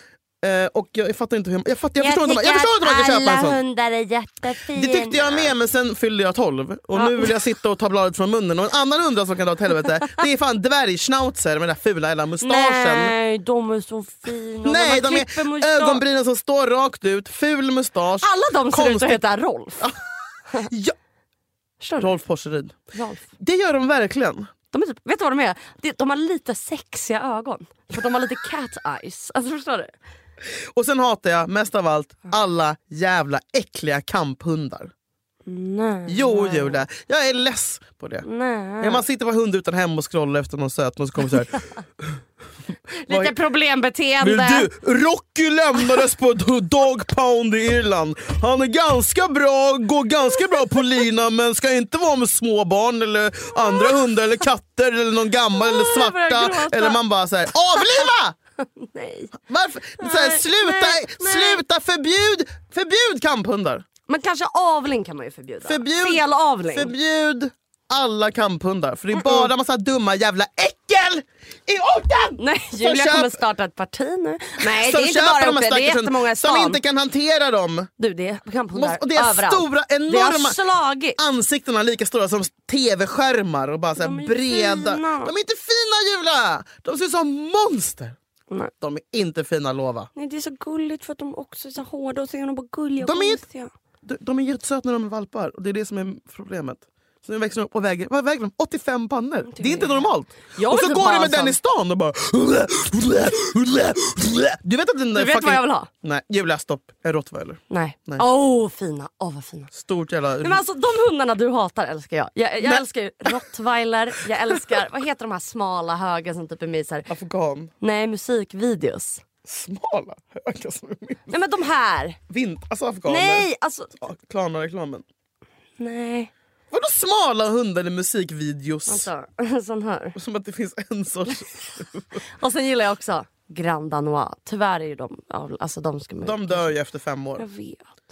Eh, och jag fattar inte hur jag, fattar, jag, förstår inte, jag förstår inte hur man kan köpa en sån. hundar är jättefina. Det tyckte jag med men sen fyllde jag 12 och nu vill jag sitta och ta bladet från munnen. Och en annan hundra som kan dra åt helvete det är fan dvärgschnauzer med den där fula jävla mustaschen. Nej, de är så fina. Nej, Man de klipper är mustasch. ögonbrynen som står rakt ut, ful mustasch. Alla de ser ut konstigt- att heta Rolf. Ja, Förstår du? Rolf Porseryd. Rolf. Det gör de verkligen. De är typ, vet du vad de är? De- De har lite sexiga ögon. För de har lite cat eyes. Alltså förstår du? Och sen hatar jag mest av allt alla jävla äckliga kamphundar. Nej. Jo Julia, jag är less på det. Nej. När man sitter på hund utan hem och scrollar efter någon söt och så kommer så här. Lite Vill problembeteende. du, Rocky lämnades på ett dog pound i Irland. Han är ganska bra, går ganska bra på lina men ska inte vara med små barn eller andra hundar eller katter eller någon gammal eller jag börjar svarta. gråta. Eller man bara säger avliva! Nej. Varför? Så här, Nej, sluta, nej, nej. sluta förbjud, förbjud kamphundar. Men kanske avling kan man ju förbjuda. Förbjud, Felavling. förbjud alla kamphundar för det är bara massa dumma jävla äckel i orten! Nej, som Julia köp- kommer starta ett parti nu. Nej, det som är inte köper bara de här uppe, det är stackars jättemånga i hund- som stan. inte kan hantera dem. Du, det är kamphundar Måste- och det är överallt. stora, Det har enorma- slagit. Ansiktena är lika stora som tv-skärmar och bara så här De är breda. fina. De är inte fina Julia! De ser ut som monster. Nej. De är inte fina lova. Nej, det är så gulligt för att de också är så hårda och så är de bara gulliga och De är- gosiga. De, de är jättesöta när de är valpar och det är det som är problemet. Så nu växer de upp och väger, vad väger de? 85 pannor. Det är inte normalt. Jag typ och vet så inte går du med basen. den i stan och bara... Du vet att den där Du vet fucking... vad jag vill ha? Nej, Julia stopp. En rottweiler. Nej. Nej. Åh, oh, fina. Åh, vad fina. Stort jävla... Nej, men alltså, de hundarna du hatar älskar jag. Jag, jag älskar ju rottweiler, jag älskar vad heter de här smala höga som typ är med i så här, Afghan. nej, musikvideos. Smala högar som är min. Nej men de här. Vint, alltså afghaner. Nej, alltså Ja, Klarna-reklamen. Nej. Vadå smala hundar i musikvideos? Vänta, sån här. Som att det finns en sorts... Och sen gillar jag också Grand Danois. Tyvärr är ju de... av- Alltså de ska man... De dör ju efter fem Jag år. vet.